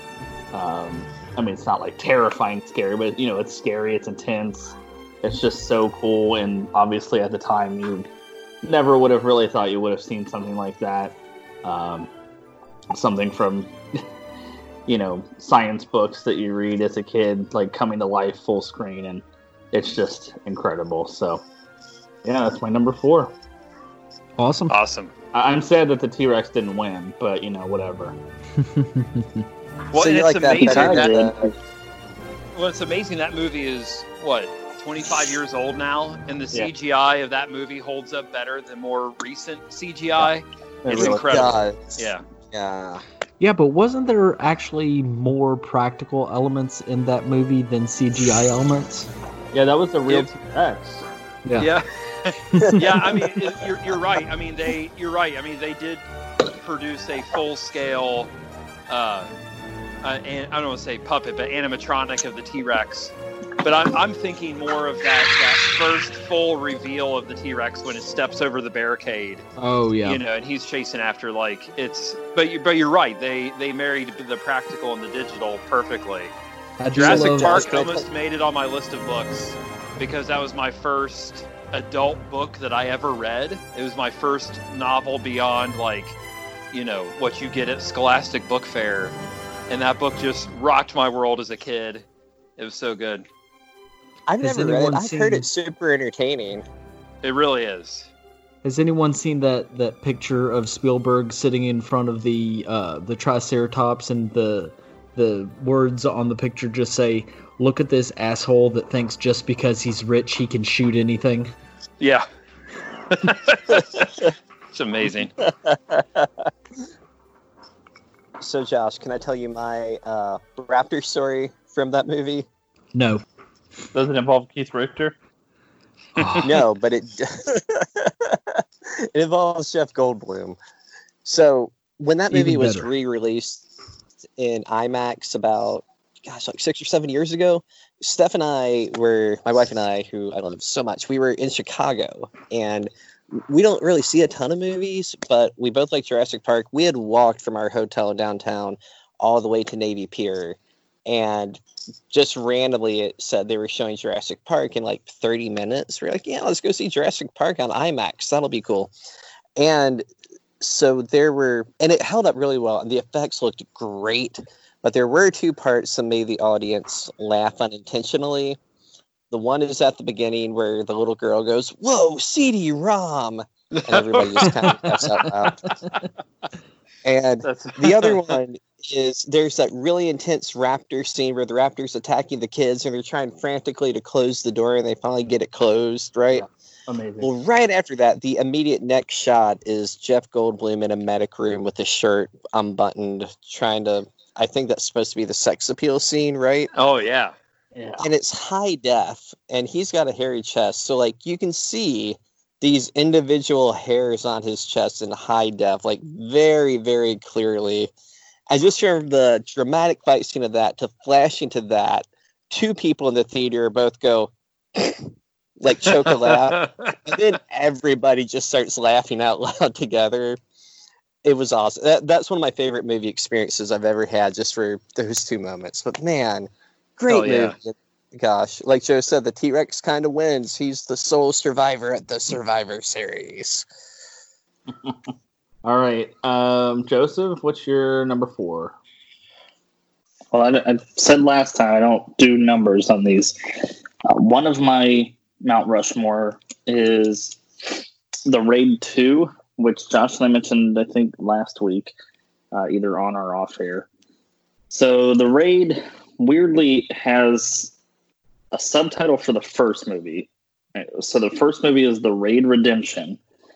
Um, I mean, it's not like terrifying, scary, but you know, it's scary. It's intense. It's just so cool, and obviously at the time you never would have really thought you would have seen something like that. Um, something from you know science books that you read as a kid like coming to life full screen and it's just incredible so yeah that's my number four Awesome. Awesome. I- i'm sad that the t-rex didn't win but you know whatever Well, so it's like amazing. better that- than Well, it's amazing that movie is what 25 years old now, and the Yeah. CGI of that movie holds up better than more recent CGI. It It's really- incredible. does. Yeah. Yeah. Yeah, but wasn't there actually more practical elements in that movie than CGI elements? yeah that was the real Yeah. t-rex Yeah. Yeah. yeah, I mean, it, you're, you're right. I mean, they, you're right. I mean, they did produce a full scale, uh, uh, and I don't want to say puppet, but animatronic of the T Rex. But I'm, I'm thinking more of that, that first full reveal of the T Rex when it steps over the barricade, Oh yeah. you know, and he's chasing after like it's. But you, but you're right. They they married the practical and the digital perfectly. I do Jurassic love- Park Jurassic Park. almost made it on my list of books because that was my first adult book that I ever read. It was my first novel beyond like, you know, what you get at Scholastic Book Fair. And that book just rocked my world as a kid. It was so good. I've Has never read it. I've heard seen- it's super entertaining. It really is. Has anyone seen that that picture of Spielberg sitting in front of the uh, the Triceratops and the the words on the picture just say, "Look at this asshole that thinks just because he's rich he can shoot anything." Yeah. it's amazing. So, Josh, can I tell you my uh, raptor story from that movie? No. does it involve keith richter no, but it it involves Jeff Goldblum. So when that movie was re-released in IMAX about gosh, like six or seven years ago, Steph and I were my wife and I, who I love so much, we were in Chicago and we don't really see a ton of movies, but we both like Jurassic Park. We had walked from our hotel downtown all the way to Navy Pier and just randomly it said they were showing Jurassic Park in like 30 minutes. We're like, yeah, let's go see Jurassic Park on IMAX. That'll be cool. And so there were, and it held up really well, and the effects looked great. But there were two parts that made the audience laugh unintentionally. The one is at the beginning where the little girl goes, "Whoa, CD-ROM," and everybody just kind of laughs out loud. And the other one is there's that really intense raptor scene where the raptor's attacking the kids and they're trying frantically to close the door and they finally get it closed, right? amazing. Well, right after that, the immediate next shot is Jeff Goldblum in a medic room with his shirt unbuttoned, trying to. I think that's supposed to be the sex appeal scene, right? Oh yeah. Yeah. and it's high def and he's got a hairy chest so like you can see these individual hairs on his chest in high def like very very clearly i just from the dramatic fight scene of that to flashing to that two people in the theater both go like choke a laugh and then everybody just starts laughing out loud together it was awesome that, that's one of my favorite movie experiences i've ever had just for those two moments but man great Oh, yeah. movie gosh like joe said the t-rex kind of wins he's the sole survivor at the survivor series All right, um, Joseph, what's your number four? Well, I, I said last time I don't do numbers on these. Uh, one of my Mount Rushmore is the Raid 2, which Josh and I mentioned, I think, last week, uh, either on or off air. So the Raid weirdly has a subtitle for the first movie. So the first movie is The Raid Redemption.